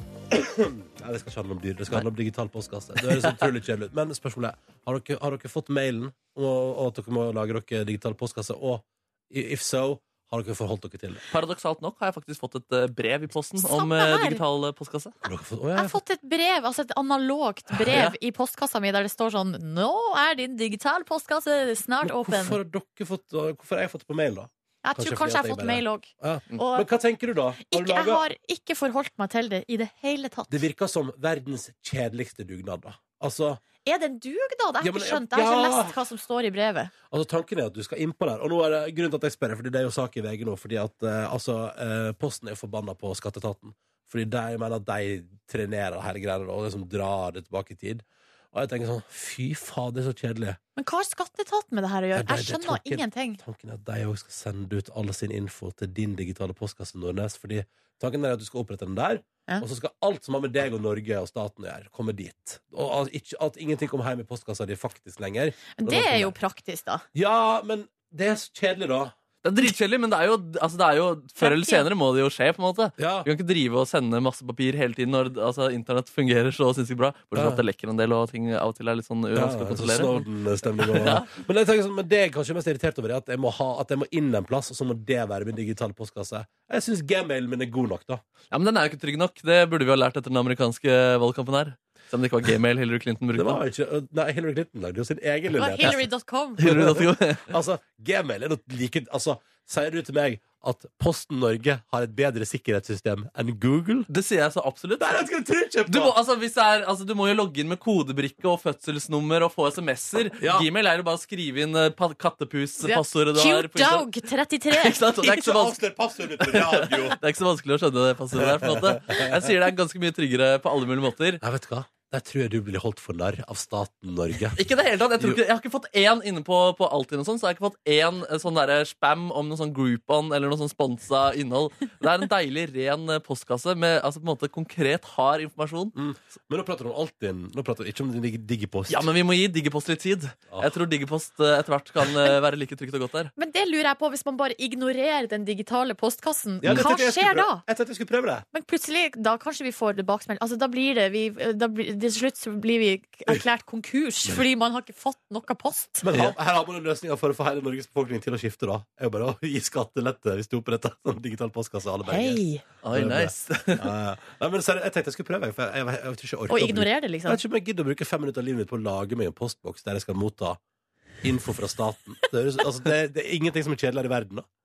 Nei, det skal ikke handle om dyr, det skal handle om digital postkasse. Det høres sånn utrolig kjedelig ut. Men spørsmålet er, har dere, har dere fått mailen om å- om at dere må lage dere digital postkasse? Og i- if so, Har dere forholdt dere til det? Paradoksalt nok har jeg faktisk fått et eh, brev i posten Samme om eh, her. digital eh, postkasse. Har dere fått, å, ja, Jeg har fått et brev, altså et analogt brev i postkassa mi der det står sånn Nå er din digital postkasse snart Men åpen. Hvorfor har dere fått Hvorfor har jeg fått det på mail, da? Jeg tror Kanskje fordi kanskje jeg at har jeg fått bare- mail òg. Ja. Men Og hva tenker du, da? Har ikke, du laget? jeg har ikke forholdt meg til det i det hele tatt. Det virker som verdens kjedeligste dugnad, da. Altså, Er det en dugnad? Jeg Ja, har ikke men- skjønt. Jeg har ikke ja. lest hva som står i brevet. altså tanken er at du skal innpå der. Og nå er det grunnen til at jeg spør, Fordi det er jo sak i VG nå, fordi at eh, altså, eh, Posten er jo forbanna på skatteetaten. Fordi de jeg mener at de trenerer hele greiene og liksom drar det tilbake i tid. Og jeg tenker sånn Fy faen, det er så kjedelig. Men hva har skatteetaten med det her å Ja, gjøre? det- Jeg det skjønner tolker- ingenting. Tanken er at de òg skal sende ut all sin info til din digitale postkasse, Nordnes. Fordi tanken er at du skal opprette den der, Ja. og så skal alt som har med deg og Norge og staten å gjøre, komme dit. Og at, ikke, at ingenting kommer hjem i postkassa di faktisk lenger. Men det er jo praktisk, da. Ja, men det er så kjedelig, da. Det er dritkjedelig, men det er, jo, altså det er jo før eller senere må det jo skje. på en måte Ja. Du kan ikke drive og sende masse papir hele tiden når altså, internett fungerer så sinnssykt bra. Ja. Bortsett fra at det lekker en del, og ting av og til er litt sånn Ja, uvanskelig å altså kontrollere. Snowden-stemning og Men jeg tenker sånn, men det jeg kanskje er mest irritert over, er at jeg må, ha, at jeg må inn en plass, og så må det være min digitale postkasse. Jeg syns gmailen min er god nok, da. Ja, Men den er jo ikke trygg nok. Det burde vi ha lært etter den amerikanske valgkampen her. Selv om det ikke var Gmail Hillary Clinton Det var brukte. jo ikke, nei, Hillary Clinton lagde jo sin egen Det var lille Hillary.com. Hillary.com. Altså, Gmail er noe like Altså, sier du til meg at Posten Norge har et bedre sikkerhetssystem enn Google? Det sier jeg så absolutt. Nei, jeg skulle tro ikke Du må, altså, hvis det er, altså, du må jo logge inn med kodebrikke og fødselsnummer og få SMS-er. Ja. Gmail er jo bare å skrive inn eh, pa- kattepuspassordet du har. Cute på Instagram. dog 33. Ikke sant? Og Det er ikke så vanskelig. avslør passordet på radio! Det er ikke så vanskelig å skjønne det passordet der. på en måte Jeg sier det er ganske mye tryggere på alle mulige måter. Nei, vet du hva? Der tror jeg du blir holdt for narr av staten Norge. Ikke i det hele tatt, Jeg, tror Jo. ikke, jeg har ikke fått én inne på, på Altinn, og sånn, så jeg har ikke fått én eh, sånn der spam om noe sånn Groupon eller noe sånn sponsa innhold. Det er en deilig, ren eh, postkasse med altså på en måte konkret, hard informasjon. Men nå prater du om Altinn. Nå prater du ikke om din dig- digipost. Ja, men vi må gi Digipost litt tid. Ah. Jeg tror Digipost eh, etter hvert kan eh, være like trygt og godt der. Men det lurer jeg på, hvis man bare ignorerer den digitale postkassen, Ja, det hva tenkte jeg skulle skjer da? prøve. Jeg tenkte jeg skulle prøve det. Men plutselig, da kanskje vi får tilbakesmell. Altså, da blir det vi, da blir, Til slutt så blir vi erklært konkurs fordi man har ikke fått noe post. Men her, her har man en løsning for å få hele Norges befolkning til å skifte, da. Er jo bare å gi skattelette hvis du oppretter sånn digital postkasse i alle Bergen. Hei! Oi, Det er bra. nice. Ja, ja. Nei, men seriøst, jeg tenkte jeg skulle prøve, for jeg, jeg, jeg, tror ikke jeg orker Og å bruke- ignorer det, Jeg liksom. vet ikke om jeg gidder å bruke fem minutter av livet mitt på å lage meg en postboks der jeg skal motta info fra staten. Det, høres, altså, det, det er ingenting som er kjedeligere i verden, da.